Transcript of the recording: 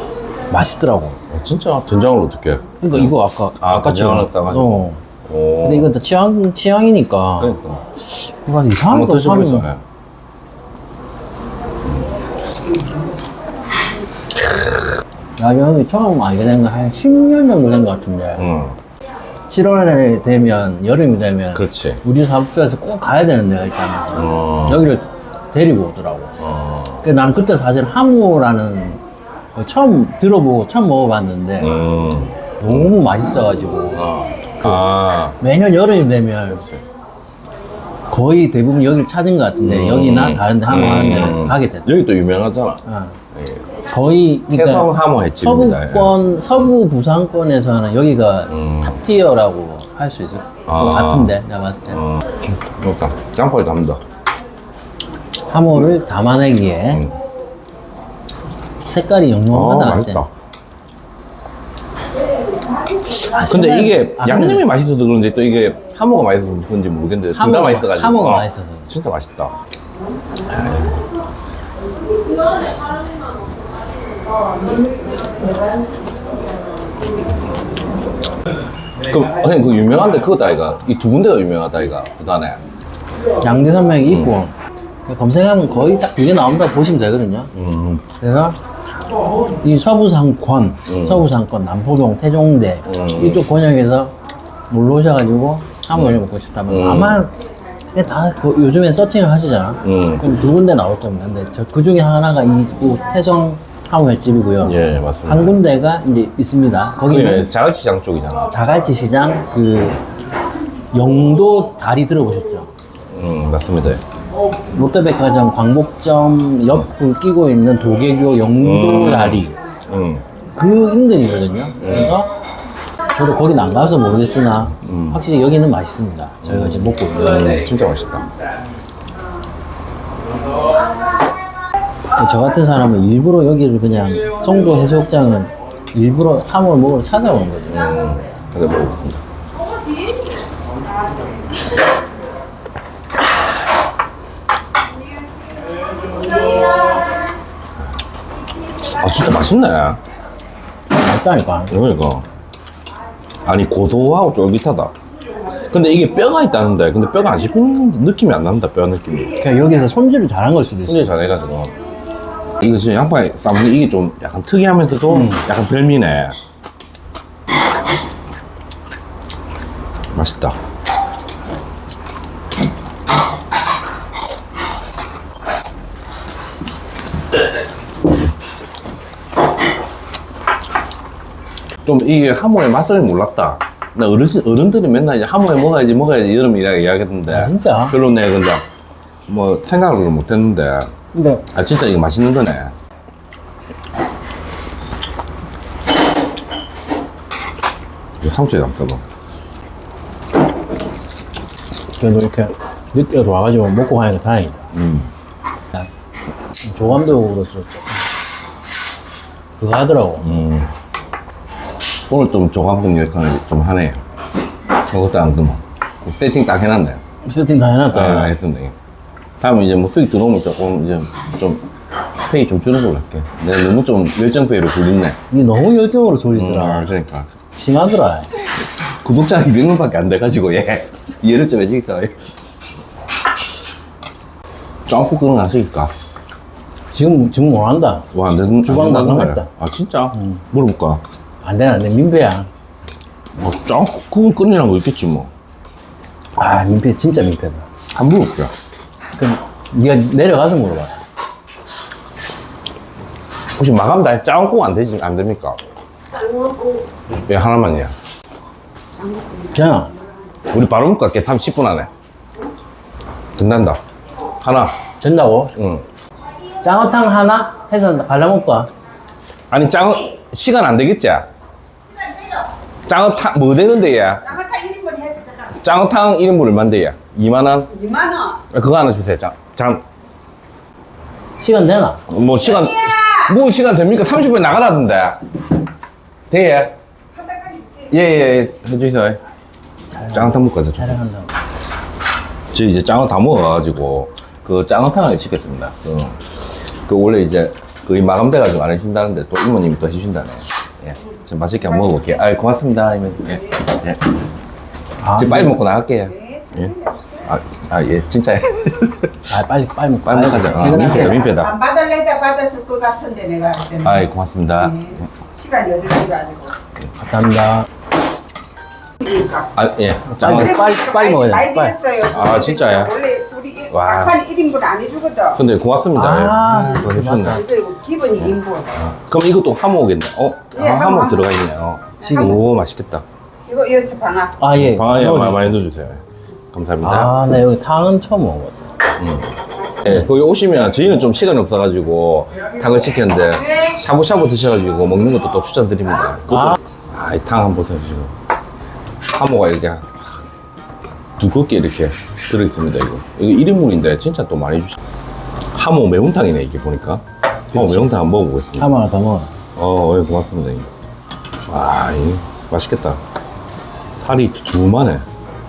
맛있더라고. 어, 진짜 된장을 어떻게? 그러니까 이거 아까 아, 아까처럼. 된장을 싸가지고. 어. 오. 근데 이건 다 취향 취향이니까. 그러니까. 뭔가 이상한 거. 하면 나 형이 처음 알게 된거한 10년 정도 된 것 같은데 응. 7월에 되면 여름이 되면 그렇지. 우리 사무소에서 꼭 가야 되는데 일단 어. 여기를 데리고 오더라고. 어. 그 나는 그때 사실 하모라는 걸 처음 들어보고 처음 먹어봤는데 음. 너무 맛있어가지고 아. 매년 여름이 되면. 거의 대부분 여기를 찾은 것 같은데 여기나 다른데 하모 하는 데는 음. 가게 됐다. 여기 또 유명하잖아. 어. 예. 거의 그러니까 해성 횟집입니다. 서부권 서부 부산권에서는 여기가 음. 탑티어라고 할 수 있을 것 아. 같은데 내가 봤을 때 어. 좋다. 짬뽕이 담다. 하모를 담아내기에 음. 색깔이 어, 영롱하다 맛있다. 아, 근데 색깔- 이게 아, 양념이 근데 맛있어서 그런지 또 이게 하모가 맛있어서 그런지 모르겠는데 둘 다 하모가- 맛있어가지고. 하모가 어. 맛있어서. 진짜 맛있다. 그럼 선생님 그 유명한데 그것도 아이가 이 두 군데가 유명하다 아이가 부산에 양대 산맥이 있고 검색하면 거의 딱두개 나온다 보시면 되거든요. 음. 그래서 이 서부상권, 서부상권, 남포동, 태종대 음. 이쪽 권역에서 놀러 오셔가지고 하모를 먹고 싶다면 음. 아마 이게 다 그, 요즘엔 서칭을 하시잖아. 음. 그럼 두 군데 나올 겁니다. 근데 저, 그 중에 하나가 이, 이 태성 하모횟집이고요. 예, 맞습니다. 한 군데가 이제 있습니다. 거기는 거기는 자갈치장 쪽이잖아. 자갈치 시장 그 영도 다리 들어보셨죠? 음, 맞습니다. 롯데백화점 광복점 옆을 끼고 있는 도계교 영도 음. 다리 음. 그 인근이거든요. 그래서 저도 거기는 안 가서 모르겠으나 확실히 여기는 맛있습니다. 저희가 지금 먹고 있는. 음, 진짜 맛있다. 저 같은 사람은 일부러 여기를 그냥 송도 해수욕장은 일부러 함을 먹으러 찾아오는 거죠. 음, 근데 먹어보겠습니다. 아, 진짜 맛있네. 맛있다니까. 그러니까. 아니, 고도하고 쫄깃하다. 근데 이게 뼈가 있다는데, 근데 뼈가 안 씹히는 느낌이 안 난다, 뼈 느낌이. 그냥 여기서 손질을 잘한 걸 수도 있어요. 손질 잘해가지고. 이거 진짜 양파에 싸먹는 이게 좀 약간 특이하면서도 약간 별미네. 맛있다. 좀 이게 하모의 맛을 몰랐다. 나 어르신, 어른들이 맨날 이제 하모에 먹어야지 먹어야지 여름이라 이야기했는데. 아, 진짜? 별로 내 근데 뭐 생각을 못 했는데. 근데 아 진짜 이거 맛있는 거네. 이거 상추에 감싸봐. 그래도 이렇게 늦게 와가지고 먹고 가니까 다행이다. 음. 야, 조감독으로서 좀 그거 하더라고. 음. 오늘 좀 조감독 역할을 좀 하네. 그것도 안 그만. 세팅 딱 해놨네. 세팅 다 해놨다. 아, 했습니다. 다음에 이제 뭐 수익 들어오면 조금 이제 좀 페이 좀 주는 걸로 할게. 내가 너무 좀 열정 페이로 굴리네. 이게 너무 열정으로 음, 조이더라. 아, 그러니까. 심하더라. 구독자 200명밖에 안 돼가지고 얘 이해를 좀 해주겠다. 짬뽕 하시겠까? 지금 지금 못 한다. 와, 안 되는 주방. 거야. 아, 진짜? 물어볼까? 안 돼, 안 돼. 민폐야. 뭐, 짬뽕 끓이라는 거 있겠지, 뭐. 아, 민폐, 진짜 민폐다. 한 물어볼게. 그럼 네가 내려가서 물어봐. 혹시 마감 다 짬뽕 안 되지, 안 됩니까? 예, 하나만이야. 자, 우리 바로 먹고 갈게. 30분 안에. 끝난다. 하나. 된다고? 응. 짱어탕 하나 해서 갈라먹까? 아니, 짱, 시간 안 되겠지? 짱어탕, 뭐 되는데, 얘? 나가다 1인분 해주더라. 짱어탕 1인분 얼만데, 얘? 2만원? 2만원. 아, 그거 하나 주세요. 자, 장, 시간 되나? 뭐 시간, 뭐 시간 됩니까? 30분 나가라던데. 돼. 하다가 줄게. 예, 예, 예. 해주세요. 짱어탕 먹고 가자. 촬영한다고. 저 이제 짱어 다 먹어가지고, 그 짱어탕을 시켰습니다. 그, 그 원래 이제 거의 마감돼가지고 안 해준다는데 또 이모님이 또 해준다네. 예. 좀 맛있게 한번 먹어볼게요. 아 고맙습니다. 이모. 예. 예. 아, 지금 빨리 먹고 나갈게요. 네. 예. 아, 아, 예, 진짜. 아, 빨리, 빨리. 빨리 먹자. 아, 퇴근하자. 민폐다, 민폐다. 안 받을래다 받았을 것 같은데 내가 할 때는. 아이, 고맙습니다. 네. 시간이 어디 가지고. 감사합니다. 아, 예. 짱어. 빨리, 빨리, 빨리 먹어야 돼, 많이 빨리. 드렸어요. 아, 진짜요? 원래 우리 와. 막판 1인분 안 해주거든. 근데 고맙습니다. 아, 예. 그거 해주셨네. 맞다. 이거 기본이 2인분. 그럼 이것도 하모겠네. 어? 예, 아, 하모 하모, 들어가 있네요. 지금. 오, 맛있겠다. 이거 여섯 방아. 아, 예. 방아에 넣어주세요. 많이 넣어주세요. 감사합니다. 아, 네, 여기 탕은 처음 먹어봤다. 예, 거기 오시면 저희는 좀 시간이 없어가지고 탕을 시켰는데 샤브샤브 드셔가지고 먹는 것도 또 추천드립니다. 아. 아, 이 탕 한번 보세요 지금. 하모가 이렇게 두껍게 이렇게 들어있습니다 이거. 이거 1인분인데 진짜 또 많이 주시. 하모 매운탕이네 이게 보니까. 하모 매운탕 한번 먹어보겠습니다. 한 하나 더 먹어. 어, 예, 고맙습니다. 이거. 와, 이 맛있겠다. 살이 두툼하네.